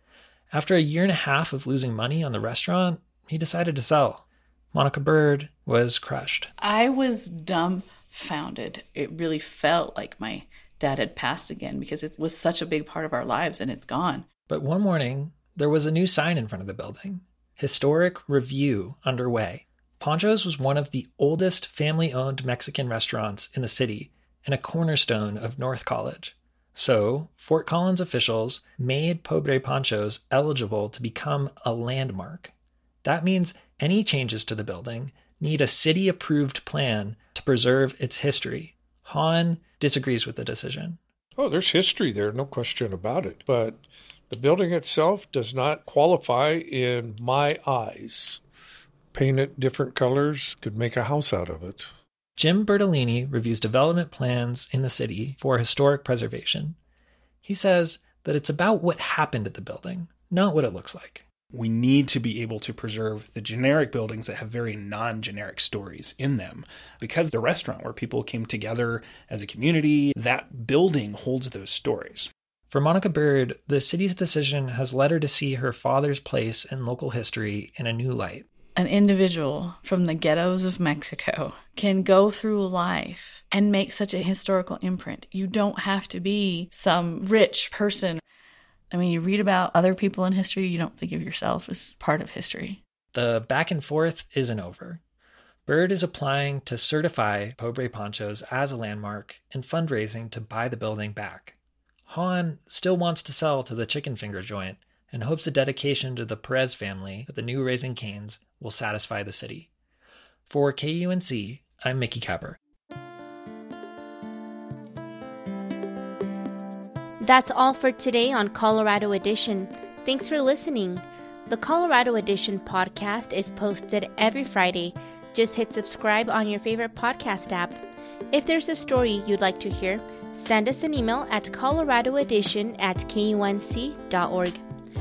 After a year and a half of losing money on the restaurant, he decided to sell. Monica Bird was crushed. I was dumbfounded. It really felt like my dad had passed again because it was such a big part of our lives and it's gone. But one morning, there was a new sign in front of the building Historic Review underway. Pancho's was one of the oldest family owned Mexican restaurants in the city and a cornerstone of North College. So, Fort Collins officials made Pobre Pancho's eligible to become a landmark. That means any changes to the building need a city approved plan to preserve its history. Hahn disagrees with the decision. Oh, there's history there, no question about it. But the building itself does not qualify in my eyes. Paint it different colors, could make a house out of it. Jim Bertolini reviews development plans in the city for historic preservation. He says that it's about what happened at the building, not what it looks like. We need to be able to preserve the generic buildings that have very non generic stories in them. Because the restaurant where people came together as a community, that building holds those stories. For Monica Bird, the city's decision has led her to see her father's place in local history in a new light an individual from the ghettos of Mexico can go through life and make such a historical imprint. You don't have to be some rich person. I mean, you read about other people in history, you don't think of yourself as part of history. The back and forth isn't over. Bird is applying to certify Pobre Panchos as a landmark and fundraising to buy the building back. Hahn still wants to sell to the chicken finger joint and hopes a dedication to the Perez family at the new Raising Cane's will satisfy the city. For KUNC, I'm Mickey Capper. That's all for today on Colorado Edition. Thanks for listening. The Colorado Edition podcast is posted every Friday. Just hit subscribe on your favorite podcast app. If there's a story you'd like to hear, send us an email at coloradoedition at kunc.org.